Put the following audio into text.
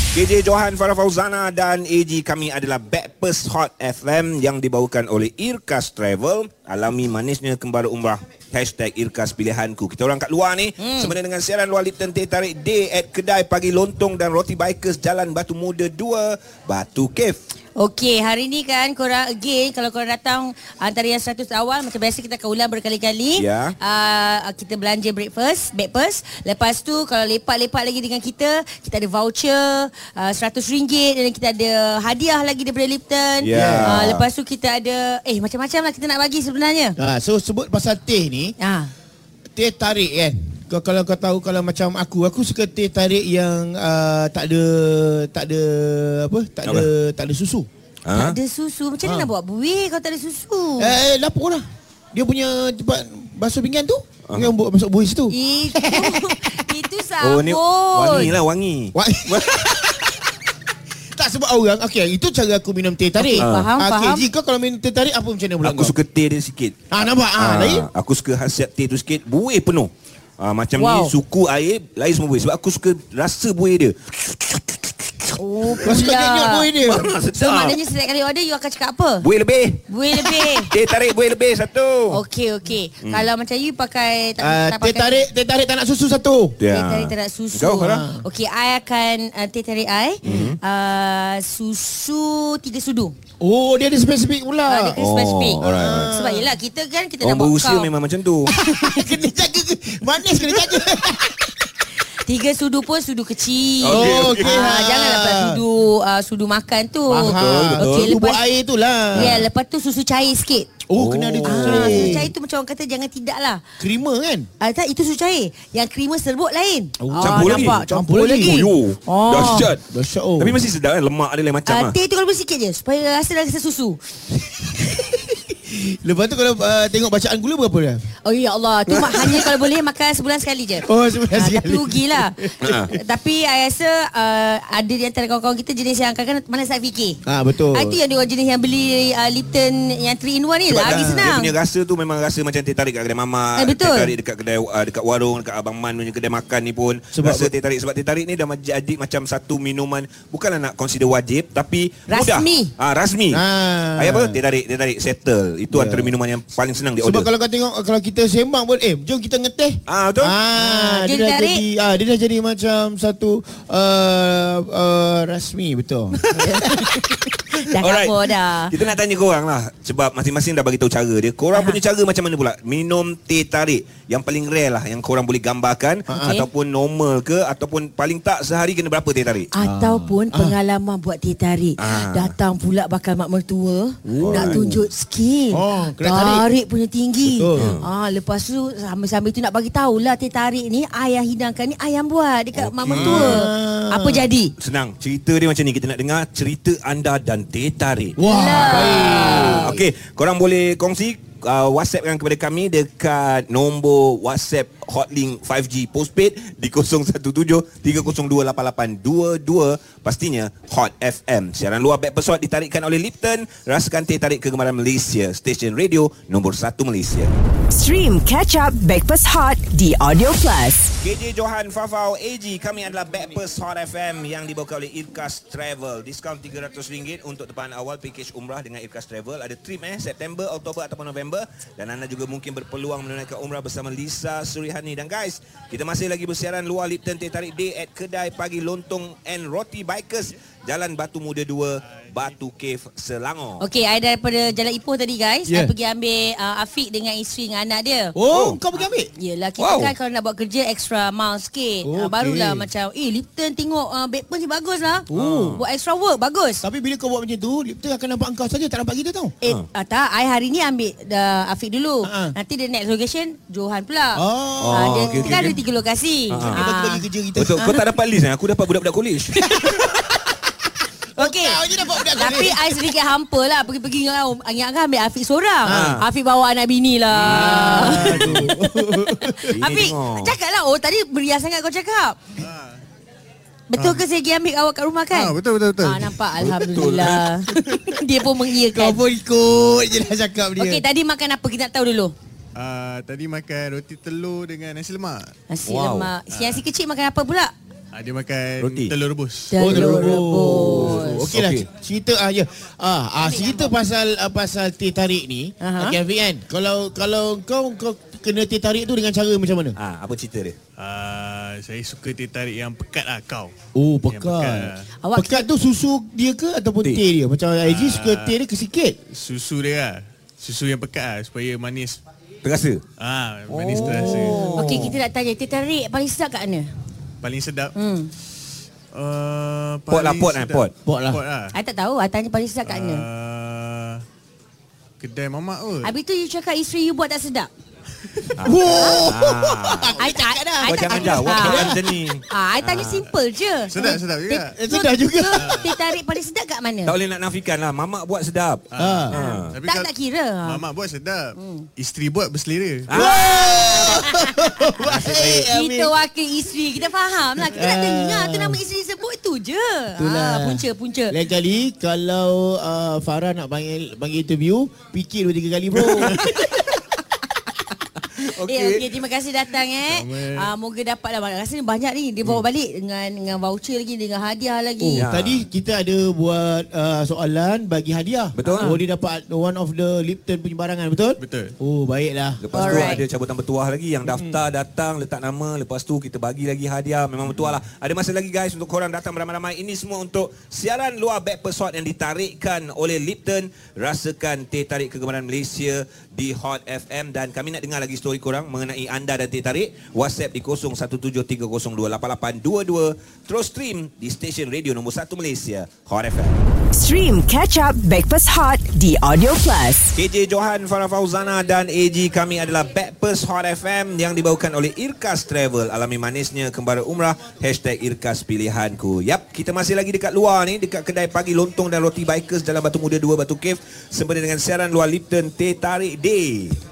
KJ Johan Farah Fauzana dan AG kami adalah Backpast Hot FM yang dibawakan oleh Irkas Travel. Alami manisnya kembali umrah. Hashtag Irkas Pilihanku. Kita orang kat luar ni hmm. sempena dengan siaran luar Lipton Teh Tarik Day at Kedai Pagi Lontong dan Roti Bikers Jalan Batu Muda 2 Batu Cave. Okey, hari ni kan korang again kalau korang datang antara yang 100 awal macam biasa kita akan ulang berkali-kali. Ya. Uh, kita belanja breakfast, breakfast. Lepas tu kalau lepak-lepak lagi dengan kita, kita ada voucher uh, RM100 dan kita ada hadiah lagi daripada Lipton. Ya. Uh, lepas tu kita ada eh macam-macam lah kita nak bagi sebenarnya. Ha, so sebut pasal teh ni, Ha. teh tarik kan. Kau kalau kau tahu kalau macam aku, aku suka teh tarik yang uh, tak ada tak ada apa? Tak ada tak ada susu. Ha? Tak ada susu. Macam mana nak buat buih kalau tak ada susu? Eh, eh lapuk lah. Dia punya tempat basuh pinggan tu. Yang buat masuk buih situ. Itu itu sabun. Oh ni wangi lah wangi. Wah. tak sebab orang. Okey, itu cara aku minum teh tarik. Okey, Ah, faham, faham. Okey, kau kalau minum teh tarik apa macam mana pula Aku kau? suka teh dia sikit. Ah nampak ah, lain. Ah, aku suka khasiat teh tu sikit Buih penuh ah, Macam wow. ni Wow. suku air Lain semua buih Sebab aku suka rasa buih dia Oh, Kau suka nyenyok pula. buih dia. So Ah. maknanya setiap kali order you akan cakap apa? Buih lebih Buih lebih. Teh tarik buih lebih satu Okey okey. Hmm. Kalau macam you pakai tak, Ah, tak teh pakai tarik, teh tarik tak nak susu satu. Teh tarik tak nak susu. Kau Farah Okey, I akan uh, teh tarik I hmm. uh, susu tiga sudu. Oh, dia ada Ah, spesifik dia pula. kena spesifik. alright, alright. Sebab yelah kita kan kita nak Orang buat berusia kau. memang macam tu kena jaga ke- manis kena jaga. Tiga sudu pun sudu kecil. Oh, Okey, Oh, okey. okey. Ah, janganlah pula sudu uh, sudu makan tu. Faham. Okey, Sudu lepas buat air tu lah. Ya, yeah, lepas tu susu cair sikit. Oh, kena ada susu Ah, susu cair. cair tu macam orang kata jangan tidak lah. Krema kan? Ah, tak, itu susu cair. Yang krema serbuk lain. Oh. Ah, Campur lagi Oh, nampak? Campur lagi. Yo Ah. Dahsyat Dahsyat, oh. Tapi masih sedap kan Lemak dia lain macam Uh, lah teh tu kalau boleh sikit je Supaya rasa dah rasa susu Lepas tu kalau uh, tengok bacaan gula berapa dia? Oh ya Allah Tu mak hanya kalau boleh Makan sebulan sekali je Oh, sebulan Ah, Tapi sekali. rugilah Ah. Tapi I rasa uh, Ada di antara kawan-kawan kita Jenis yang kadang-kadang Malas nak fikir Ah, betul. Ah, Itu yang dia orang jenis yang beli uh, Lipton Yang 3 in 1 ni Sebab Lagi dah- lah, senang Dia punya kan? rasa tu memang rasa macam teh tarik kat kedai mama Eh, betul. Teh tarik dekat kedai uh, dekat warung Dekat Abang Man punya kedai makan ni pun Sebab- Rasa teh tarik Sebab teh tarik ni dah jadi macam satu minuman Bukanlah nak consider wajib Tapi mudah Rasmi. ah, Rasmi Ah. Ayat apa? Teh tarik, teh tarik, settle Ya. Itu yeah. antara minuman yang paling senang dia Sebab order kalau kau tengok uh, kalau kita sembang pun eh jom kita ngeteh. Ah, betul. Ah, Ah, dia, dia dah tarik. jadi ah dia dah jadi macam satu uh, uh, rasmi betul. Dah Alright. kapur dah Kita nak tanya korang lah Sebab masing-masing dah bagi tahu cara dia Korang punya cara macam mana pula Minum teh tarik Yang paling rare lah Yang korang boleh gambarkan Aha. Ataupun normal ke Ataupun paling tak sehari kena berapa teh tarik Ah. Ataupun pengalaman buat teh tarik Ah. Datang pula bakal mak mertua Nak tunjuk skin Oh, kena tarik. tarik. punya tinggi Betul. ah, Lepas tu sambil-sambil tu nak bagi tahulah Teh tarik ni ayah hidangkan ni ayam buat Dekat okay. mak mertua Ah. Apa jadi? Senang Cerita dia macam ni Kita nak dengar Cerita anda dan teh tarik Wah, Ah, Okey Korang boleh kongsi uh, WhatsAppkan kepada kami Dekat nombor WhatsApp Hotlink 5G postpaid Di 017-302-8822 Pastinya Hot FM Siaran luar back pesawat ditarikkan oleh Lipton Rasakan teh tarik kegemaran Malaysia Stesen radio nombor 1 Malaysia Stream Catch Up Breakfast Hot di Audio Plus. KJ Johan Fafau AG Kami adalah Backpast Hot FM Yang dibawa oleh Irkas Travel Diskaun RM300 untuk tempahan awal Package umrah dengan Irkas Travel Ada trip eh September, Oktober ataupun November Dan anda juga mungkin berpeluang Menunaikan umrah bersama Lisa Surihani Dan guys Kita masih lagi bersiaran Luar Lipton Teh Tarik Day At Kedai Pagi Lontong And Roti Bikers Jalan Batu Muda 2 Batu Cave Selangor Okey, I daripada Jalan Ipoh tadi guys yeah. I Yeah. pergi ambil uh, Afiq dengan isteri dengan anak dia Oh, kau pergi ambil? Yelah kita Wow. wow. kan kalau nak buat kerja extra mile sikit okay. Okey. Barulah macam Eh Lipton tengok uh, Backpun ni bagus lah Oh. Buat extra work bagus Tapi bila kau buat macam tu, Lipton akan nampak engkau saja tak nampak kita tau. Eh, Ha. ah, tak, I hari ni ambil uh, Afiq dulu. Ha. Nanti the next location Johan pula. Oh. Ah, dia, Oh, okey, kita kan okey, ada tiga lokasi. Dia bagi-bagi kerja kita. Betul, kau tak dapat list eh? Aku dapat budak-budak college Okey. Kau je dapat budak kau Tapi ni. I sedikit hampa lah Pergi-pergi dengan orang Ingat kan ambil Afiq seorang Ha. Afiq bawa anak bini lah Ini Afiq tengok. Cakap lah Oh tadi meriah sangat kau cakap Ha. Betul ke saya pergi ambil awak kat rumah kan? Ah, betul, betul, betul. Ah, nampak lah. Alhamdulillah Dia pun Kau mengiyakan pun ikut je lah cakap dia. kan? Okey tadi makan apa kita nak tahu dulu Ah, Uh, tadi makan roti telur dengan nasi lemak. Nasi Wow. lemak Si yang si kecil makan apa pula? Ah, dia makan Roti. telur rebus. Telur telur rebus. Okey lah Okey. cerita ah ya. Ah, ah cerita pasal ah, pasal teh tarik ni. Aha. Okey Afiq kan. Kalau kalau kau kau kena teh tarik tu dengan cara macam mana? Ah, apa cerita dia? Ah, saya suka teh tarik yang pekat lah kau. Oh Yang pekat. Awak- Pekat tu susu dia ke ataupun teh, Ah. Teh. dia? Macam IG suka teh dia ke sikit. Susu dia lah. Susu yang pekat lah supaya manis. Terasa? Ah, manis terasa. Okey, kita nak tanya teh tarik paling sedap kat mana? Paling sedap. Hmm. Uh, Pot lah, pot lah, pot. Pot lah. Pot lah. I tak tahu. I tanya paling sedap kat mana. Ah, kedai mamak kot. Habis tu you cakap isteri you buat tak sedap. Ah. Wow. I tak dah. Kau jangan jauh. Kau jangan macam ni. Ah, I tanya simple je. Sedap, sedap juga. Eh, sedap juga. So, teh tarik paling sedap kat mana? Tak boleh nak nafikan lah. Mamak buat sedap. Ha. Ah. Tapi Tak kalau nak kira. Hmm. Mamak buat sedap. Isteri buat berselera. Ah. Baik. Kita wakil isteri Kita faham lah Kita nak Eh. dengar Tu nama isteri sebut tu je Itulah. Ah, Punca punca lah. Lain kali kalau uh, Farah nak panggil panggil interview, fikir dua tiga kali bro. okay. Eh, okay, terima kasih datang eh. Ah, moga dapatlah banyak. Rasa ni banyak ni Hmm. dia bawa balik dengan dengan voucher lagi dengan hadiah Oh, lagi. Ya. ya. tadi kita ada buat uh, soalan bagi hadiah. Betul. Oh, dia dapat one of the Lipton punya barangan, betul? Betul. Oh, baiklah. Lepas Alright. Hmm. tu ada cabutan bertuah lagi yang daftar datang letak nama lepas tu kita bagi lagi hadiah memang bertuah lah. Ada masa lagi guys untuk korang datang beramai-ramai. Ini semua untuk siaran luar back pesawat yang ditarikkan oleh Lipton. Rasakan teh tarik kegemaran Malaysia di Hot FM dan kami nak dengar lagi story korang mengenai anda dan teh tarik. WhatsApp di 0173028822 terus stream di stesen radio nombor 1 Malaysia Hot FM. Stream Catch Up Backpass Hot di Audio Plus. KJ Johan, Farah Fauzana dan AG kami adalah Backpers Hot FM yang dibawakan oleh Irkas Travel. Alami manisnya kembara umrah, hashtag Irkas Pilihanku. Yap, kita masih lagi dekat luar ni, dekat kedai pagi lontong dan roti bikers dalam Batu Muda 2 Batu Cave sempena dengan siaran luar Lipton Teh Tarik Day.